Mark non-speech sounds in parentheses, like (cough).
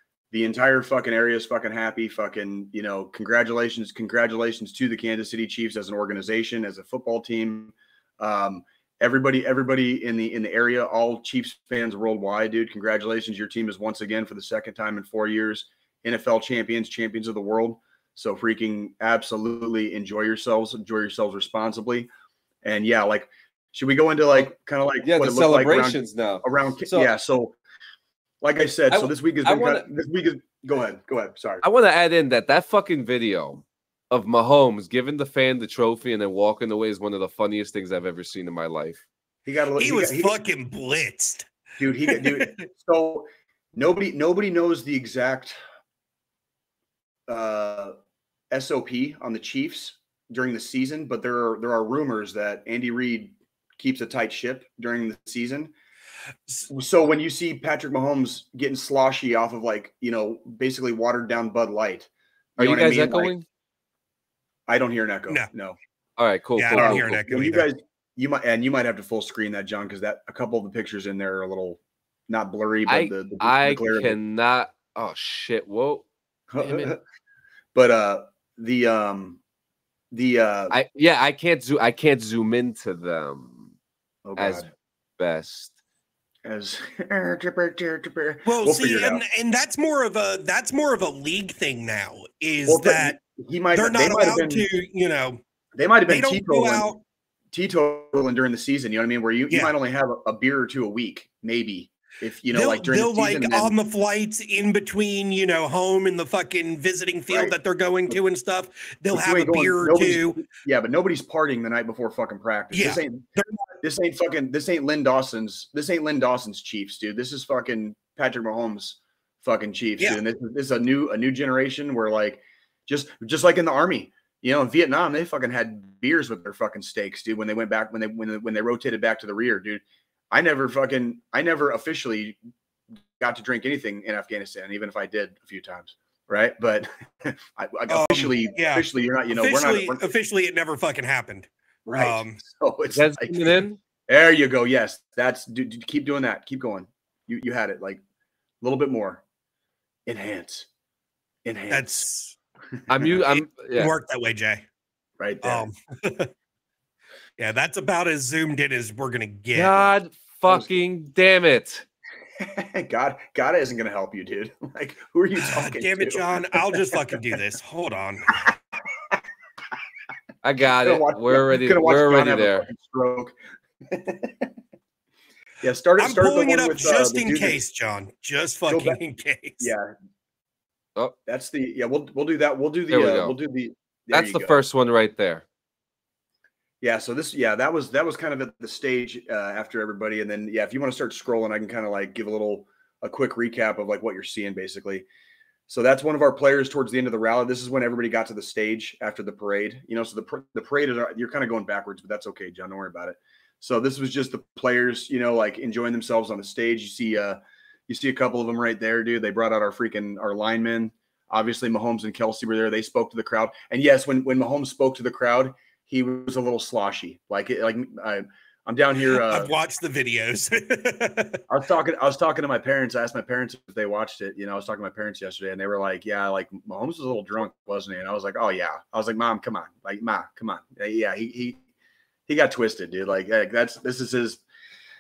the entire fucking area is fucking happy. Fucking, you know, congratulations, congratulations to the Kansas City Chiefs as an organization, as a football team. Um, everybody, everybody in the in the area, all Chiefs fans worldwide, dude. Congratulations, your team is once again for the second time in four years NFL champions, champions of the world. So freaking absolutely enjoy yourselves, enjoy yourselves responsibly, and yeah, like should we go into like kind of like yeah the celebrations like around, now around so, yeah so like I said, I, so this week is wanna, this week is go ahead, go ahead. Sorry. I want to add in that that fucking video of Mahomes giving the fan the trophy and then walking away is one of the funniest things I've ever seen in my life. He got a, he, he was got, he fucking got, blitzed, dude. He dude. (laughs) so nobody nobody knows the exact uh, SOP on the Chiefs during the season, but there are there are rumors that Andy Reid keeps a tight ship during the season so when you see Patrick Mahomes getting sloshy off of like you know basically watered down Bud Light, you are you guys I mean? echoing? Like, I don't hear an echo. No. no. All right, cool. Yeah, cool, I don't cool, hear an echo. you guys, you might and you might have to full screen that, John, because that a couple of the pictures in there are a little not blurry. But I, the, the, I the cannot. Oh shit! Whoa. (laughs) but uh, the um, the uh, I yeah, I can't zoom. I can't zoom into them oh as best as (laughs) well, we'll see, and, and that's more of a that's more of a league thing now. Is well, that he might they're not they allowed been, to, you know, they might have been teetotaling, teetotaling during the season. You know what I mean? Where you, yeah. you might only have a, a, beer or two a week, maybe. If you know, they'll, like during they'll the season, like then, on the flights in between, you know, home and the fucking visiting field right. that they're going to and stuff. They'll have a beer or two. Yeah, but nobody's partying the night before fucking practice. Yeah. This ain't, fucking this ain't Len Dawson's this ain't Len Dawson's Chiefs, dude. This is fucking Patrick Mahomes fucking Chiefs, yeah. dude. And this, this is a new a new generation where like just just like in the army, You know, in Vietnam, they fucking had beers with their fucking steaks, dude. When they went back, when they when they, when they rotated back to the rear, dude. I never fucking, I never officially got to drink anything in Afghanistan, even if I did a few times, right? But (laughs) I, um, officially, um, yeah. officially, you're not. You know, officially, we're not. We're, officially, it never fucking happened. Right. Um, (laughs) so it's like, in. There you go. Yes, that's. Do, do, keep doing that. Keep going. You you had it like a little bit more. Enhance. Enhance. That's. (laughs) I'm you. I'm yeah. work that way, Jay. Right there. Um, (laughs) yeah, that's about as zoomed in as we're gonna get. God fucking damn it. God, God isn't going to help you, dude. Like, who are you talking to? Damn it, to? John. I'll just fucking do this. Hold on. I got it. Watch, we're ready. We're already there. Stroke. (laughs) yeah, start I'm start pulling it up with, uh, just uh, in case, John. Just fucking in case. Yeah. Oh, that's the yeah. We'll we'll do that. We'll do the. We uh, we'll do the. That's the go. first one right there. Yeah, so this yeah, that was that was kind of at the stage uh, after everybody, and then yeah, if you want to start scrolling, I can kind of like give a little a quick recap of like what you're seeing basically. So that's one of our players towards the end of the rally. This is when everybody got to the stage after the parade. You know, so the the parade is you're kind of going backwards, but that's okay, John. Don't worry about it. So this was just the players, you know, like enjoying themselves on the stage. You see, uh, you see a couple of them right there, dude. They brought out our freaking our linemen. Obviously, Mahomes and Kelsey were there. They spoke to the crowd, and yes, when when Mahomes spoke to the crowd, he was a little sloshy. Like like I, I'm down here. Uh, I've watched the videos. (laughs) I was talking. I was talking to my parents. I asked my parents if they watched it. You know, I was talking to my parents yesterday, and they were like, "Yeah, like Mahomes was a little drunk, wasn't he?" And I was like, "Oh yeah." I was like, "Mom, come on, like, ma, come on." Yeah, he he he got twisted, dude. Like, like that's this is his